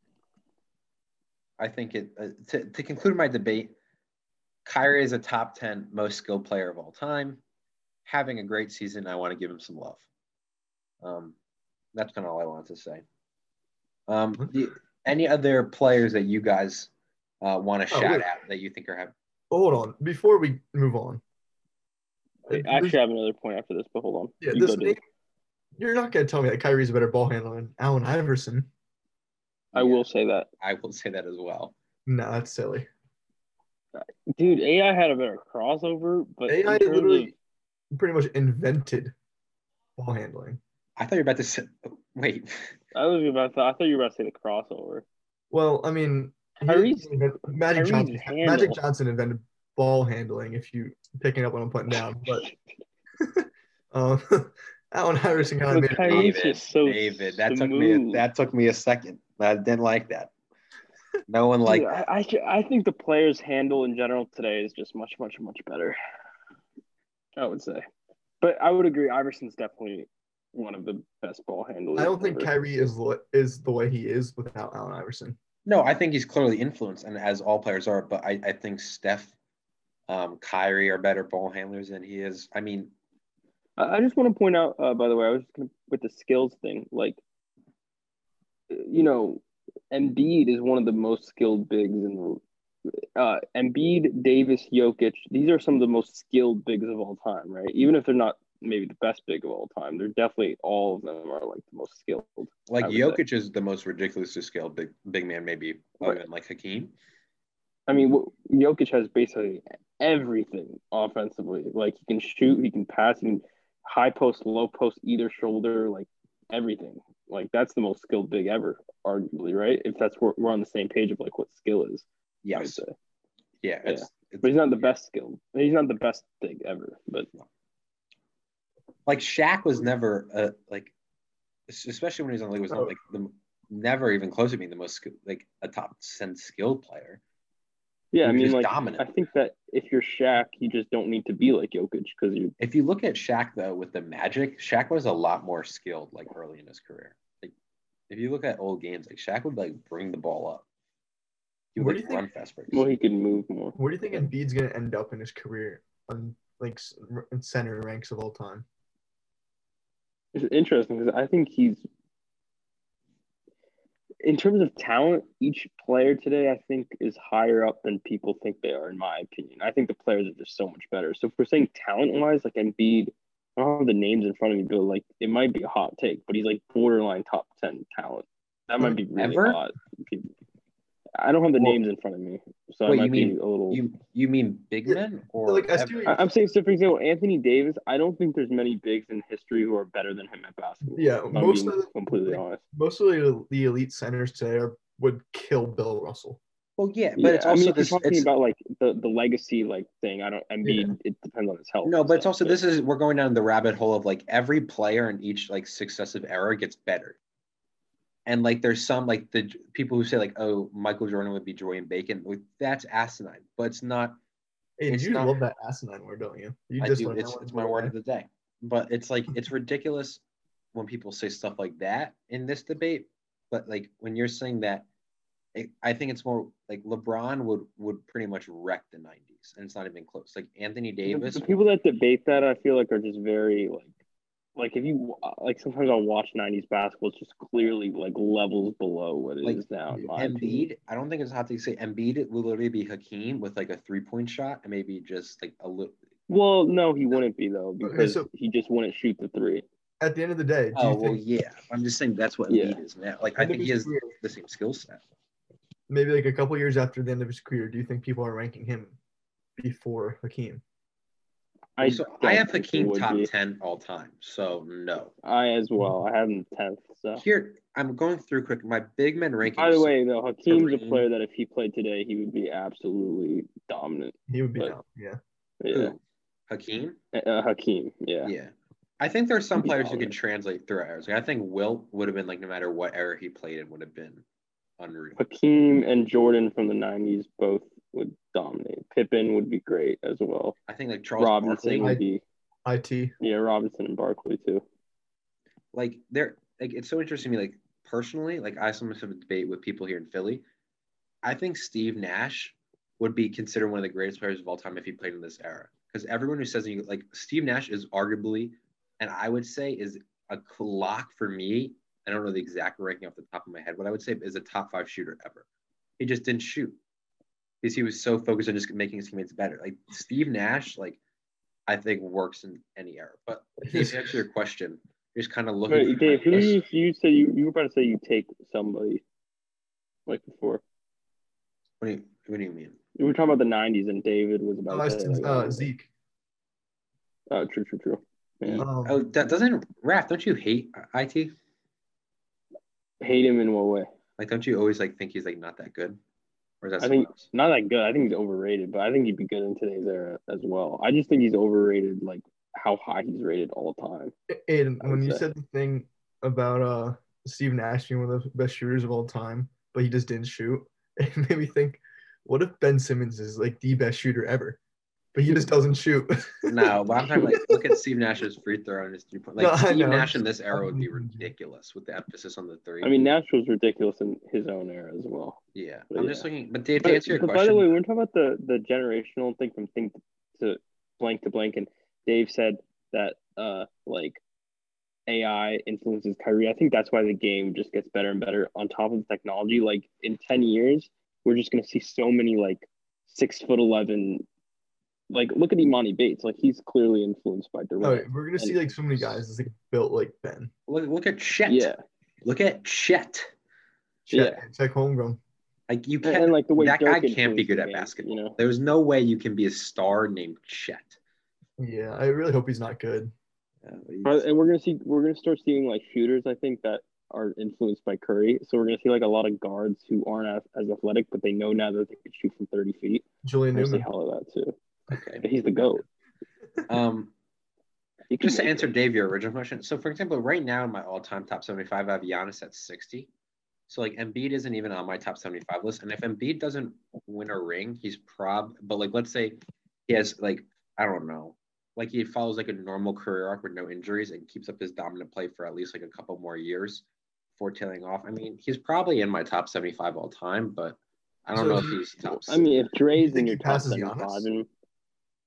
I think it uh, to, to conclude my debate, Kyrie is a top 10 most skilled player of all time. Having a great season, I want to give him some love. Um, that's kind of all I wanted to say. Um, the- any other players that you guys uh, want to Oh, shout wait. out that you think are having? Hold on, before we move on. Wait, I this- actually have another point after this, but hold on. Yeah, You go, this Dave. name, you're not gonna tell me that Kyrie's a better ball handler than Allen Iverson. I will say that, I will say that as well. No, that's silly. dude. AI had a better crossover, but AI in terms of literally pretty much invented ball handling. I thought you were about to say, wait, I was about to, I thought you were about to say the crossover. Well, I mean, he Tyrese- invented- Magic Tyrese Johnson. handle. Magic Johnson invented ball handling. If you picking up what I'm putting down, but um, Allen Iverson kind of Look, made. Kyrie- it. David, so David, that took me smooth. a, that took me a second. I didn't like that. No one Like liked I, I, ju- I think the players' handle in general today is just much, much, much better. I would say, but I would agree. Iverson's definitely one of the best ball handlers. I don't think ever. Kyrie is lo- is the way he is without Allen Iverson. No, I think he's clearly influenced, and as all players are. But I, I think Steph, um, Kyrie are better ball handlers than he is. I mean, I I just want to point out, uh, by the way, I was just gonna, with the skills thing, like, uh, you know, Embiid is one of the most skilled bigs in the uh, Embiid, Davis, Jokic. These are some of the most skilled bigs of all time, right? Even if they're not maybe the best big of all time, they're definitely all of them are like the most skilled. like I would Jokic is the most ridiculously skilled big big man, maybe other than like Hakeem. I mean, wh- Jokic has basically everything offensively. Like he can shoot, he can pass, he can high post, low post, either shoulder, like everything. Like that's the most skilled big ever, arguably, right? If that's where we're on the same page of like what skill is, I would Yes, say. yeah, Yeah. it's, But he's not the best skilled. He's not the best big ever. But like Shaq was never uh, like, es- especially when he was on the league, Oh. was not like the never even close to being the most sk- like a top ten skilled player. yeah, I He was mean, just like dominant. I think that if you're Shaq, you just don't need to be like Jokic because you. If you look at Shaq though with the Magic, Shaq was a lot more skilled like early in his career. Like if you look at old games, like Shaq would like bring the ball up. He would What do like, you run think- fast breaks. Well, he can move more. Where do you think Embiid's gonna end up in his career on like s- in center ranks of all time? It's interesting because I think he's, in terms of talent, each player today I think is higher up than people think they are. In my opinion, I think the players are just so much better. So if we're saying talent wise, like Embiid, I don't have the names in front of me, but like it might be a hot take, but he's like borderline top ten talent. That might be really Ever? hot. I don't have the Well- names in front of me, so I Wait, you might be mean- a little. You you mean big Yeah, men or Like I see ev- what I- you're- I'm saying, so for example, Anthony Davis. I don't think there's many bigs in history who are better than him at basketball. Yeah, if I'm most being of the, completely like, honest. mostly the elite centers today are, would kill Bill Russell. well yeah, but Yeah, it's I mean, also if you're this talking it's, about like the, the legacy like thing. I don't Embiid. It depends on his health. no, and but it's stuff, also this is we're going down the rabbit hole of like every player in each like successive era gets better. And like there's some like the j- people who say like oh Michael Jordan would be Joy Bacon, like, that's asinine, but it's not Hey, It's you not- love that asinine word, don't you? You I just do. learned that It's, one it's my today. word of the day. But it's like it's ridiculous when people say stuff like that in this debate. But like when you're saying that, it, I think it's more like LeBron would would pretty much wreck the '90s, and it's not even close. Like Anthony The- Davis, The people that debate that, I feel like, are just very like, like if you like, sometimes I'll watch '90s basketball. It's just clearly like levels below what it is Like, now. in my opinion. Embiid. I don't think it's hot to say Embiid will literally be Hakeem with like a three-point shot and maybe just like a little. Well, no, he wouldn't be though Okay, because so- he just wouldn't shoot the three. At the end of the day, do Oh you well, think yeah. I'm just saying that's what Yeah. Embiid is now. Like at I the end think of he his has career, the same skill set. maybe like a couple years after the end of his career, do you think people are ranking him before Hakeem? I so don't I have think he Hakeem would top be. ten all time. So no. I as well. I have him tenth. So Here, I'm going through quick my big men rankings. by the way, though, Hakeem's a Kareem. player that if he played today, he would be absolutely dominant. He would be But- down. Yeah. Yeah, who? Hakeem. uh, Hakeem. Yeah. Yeah. I think there's some Be players who solid. can translate through errors. Like, I think Wilt would have been like no matter what era he played in would have been unreal. Hakeem and Jordan from the '90s both would dominate. Pippen would be great as well. I think like Charles Robinson Barkley, would be It. yeah. Robinson and Barkley too. like they're like it's so interesting to me. Like personally, like I sometimes have a debate with people here in Philly. I think Steve Nash would be considered one of the greatest players of all time if he played in this era. Because everyone who says he, like Steve Nash is arguably, and I would say is a clock for me. I don't know the exact ranking off the top of my head. What I would say is a top five shooter ever. He just didn't shoot because he was so focused on just making his teammates better. Like Steve Nash, like I think works in any era. But to answer your question, you're just kind of looking. Wait, through my Dave, who list. you, you said you, you were about to say you take somebody like before? What do you, what do you mean? uh, We were talking about the '90s, and David was about No, I to say said, like, uh, Zeke. Oh, true, true, true. Yeah. Um, Oh, that doesn't Raph, don't you hate IT? Hate him in what way? Like, don't you always like think he's like not that good? Or is that I someone think- else? Not that good. I think he's overrated, but I think he'd be good in today's era as well. I just think he's overrated, like how high he's rated all the time. Aiden, I would when you say. said the thing about uh Steve Nash being one of the best shooters of all time, but he just didn't shoot, it made me think, what if Ben Simmons is like the best shooter ever, but he just doesn't shoot? No, but I'm talking like look at Steve Nash's free throw and his three point. Like No, I Steve know. Nash in this era would be Mhm. ridiculous with the emphasis on the three. I mean, Nash was ridiculous in his own era as well. yeah. but I'm yeah. just looking, but Dave, to But- answer your but question, by the way, we're talking about the the generational thing from think to blank to blank, and Dave said that uh like AI influences Kyrie. I think that's why the game just gets better and better on top of technology. Like in ten years, we're just gonna see so many like six foot eleven. Like look at Imani Bates. Like he's clearly influenced by No, Durant. we're gonna see like so many guys that's like built like Ben. look, look at Chet. yeah, Look at Chet. Check, check homegrown. Like you and, can't. and, like the way that Dirk guy can't be influenced good the at game, basketball. You know, There's no way you can be a star named Chet. Yeah, I really hope he's not good. Uh, he's- But- and we're gonna see we're gonna start seeing like shooters i think that are influenced by curry so we're gonna see like a lot of guards who aren't as, as athletic but they know now that they can shoot from 30 feet Julian there's the Newman. hell of that too okay. but he's the goat Um, He can just to make answer it. Dave your original question. So, for example, right now in my all-time top 75, I have Giannis at 60. So, like Embiid isn't even on my top 75 list. And if Embiid doesn't win a ring, he's prob. But like, let's say he has like I don't know, like he follows like a normal career arc with no injuries and keeps up his dominant play for at least like a couple more years before tailing off. I mean, he's probably in my top 75 all time, but I don't So know if do you- he's top. i mean if dre's in think your he top passes 75 Giannis? and